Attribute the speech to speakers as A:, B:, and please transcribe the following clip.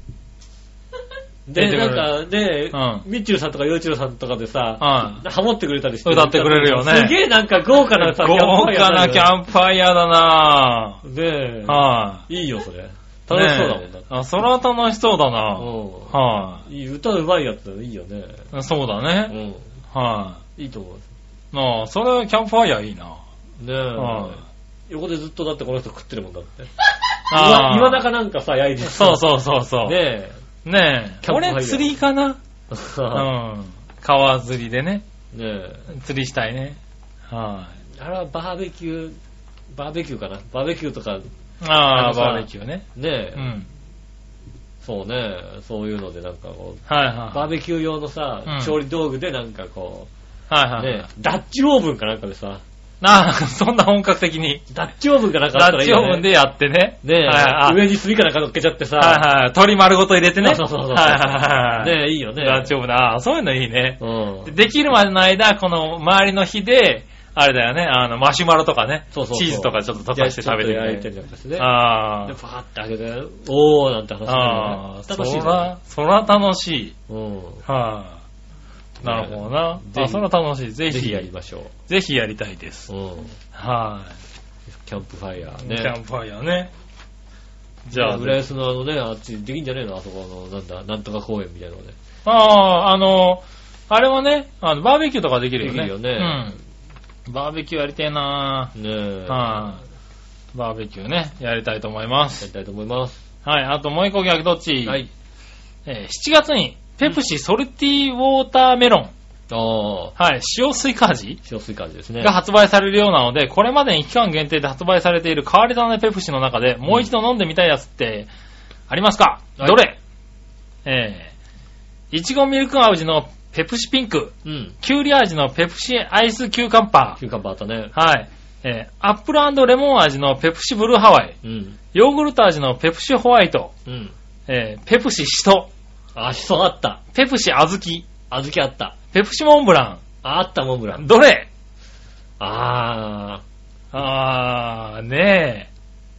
A: 出
B: で、
A: てくる
B: なんか、で
A: うん、
B: ミッチェルさんとかヨイチロさんとかで
A: い。
B: さ、
A: はい。
B: ハモってくれたりして。
A: 歌ってくれるよね
B: すげえなんか豪華なさ、
A: 豪華なキ
B: ン
A: ャンプファイヤーだな
B: プだよね。
A: ぁ。
B: ね
A: はい
B: いいよ、それ。楽しそうだもんだっ
A: ね
B: て
A: えあ、それは楽しそうだなぁ。
B: う
A: は
B: ん。いい、歌うまいやつだよ、いいよね。
A: い。そうだ
B: う
A: ね。
B: ん。
A: はい
B: いと思う。
A: い。なあ、それはキャンプファイヤーいいな
B: ね
A: は
B: え。横でずっとだってこの人食ってるもんだって。
A: あー
B: 岩岩中なんかさ、焼いて
A: そうそうそうそう。ね
B: ね
A: え。
B: キャンプファイヤー
A: 俺釣りかなう
B: え。
A: ん。川釣りでね。
B: ねえ。
A: 釣りしたいね。は
B: あれはバーベキュー、バーベキューかなバーベキューとか、
A: い。あ
B: あ
A: あ、
B: のさ
A: バーベキューね。
B: ねえ、
A: うん。
B: そうね、そういうのでなんかこう、
A: はい
B: バ
A: は
B: ーベキュー用のさ、
A: うん
B: 調理道具でなんかこ
A: い。はいは
B: う、
A: い。
B: ねえ、ダッチオーブンかなんかでさ、
A: なあ、そんな本格的に。
B: ダッチオーブンかなんかあ
A: ラ
B: ったらい
A: ッチ
B: い
A: オ
B: よ
A: ーブン
B: ね。
A: でやってね。
B: ね
A: は
B: え、
A: いはい
B: 上に炭かなんか乗っけちゃってさ、
A: はいはい。鳥丸ごと入れてね。
B: そうそうそうそう
A: はいはいはい。
B: ねえ、いいよね。
A: ラッチオーブンだ。ああ、そういうのいいね。
B: うん
A: で。できるまでの間、この周りの火で、あれだよね、あの、マシュマロとかね、
B: そうそうそう
A: チーズとかちょっと溶かして食べて
B: ちょっと焼いて
A: ね。
B: るやつね。
A: あ
B: で、
A: あ
B: パーって開けて、おーなんて話にな
A: ああ、
B: るよね。
A: そ
B: 楽しいね
A: ら、そら楽しい。
B: うん。
A: はあ。なるほどな。
B: ぜひ
A: あ、そら楽しい。ぜ
B: ぜひ
A: ひ
B: や、りましょ
A: ぜひやりたいです。
B: う。うん。
A: は
B: キャンプファイヤー
A: い。
B: ね。
A: キャンプファイヤーね。じゃあ、
B: 浦安のあのね、あっちできんじゃねえのあそこの、なんだ、なんとか公園みたいなのね。
A: ああ、あの、あれはね、あの、バーベキューとかできるよね。
B: できるよね
A: うん。バーベキューやりてえな
B: ねえ。
A: はいバーベキューね、やりたいと思いま
B: や
A: す。
B: りたいと思います。
A: はい、あともう一個逆どっち、
B: はい。
A: えー ?7 月に、ペプシソルティウォーターメロン、
B: ああ、
A: はい、塩スイカ味
B: 塩水感じですね。
A: が発売されるようなので、これまでに期間限定で発売されている変わり種ペプシの中で、もう一度飲んでみたいやつって、ありますか、
B: はい
A: どれえー、いちごミルク味のペプシピンク、
B: うん。
A: キュウリ味のペプシアイスキューカンパ
B: 中華バータね。
A: ー、はい、えー、アップルレモン味のペプシブルーハワイ、
B: うん。
A: ヨーグルト味のペプシホワイト、
B: うん。
A: えー、ペプシシト、
B: あ、しそあった。
A: ペプシアズキ、
B: あずきあった。
A: ペプシモンブラ
B: ああった、モンブラン。
A: ン、どれ
B: ああ、
A: あー、ね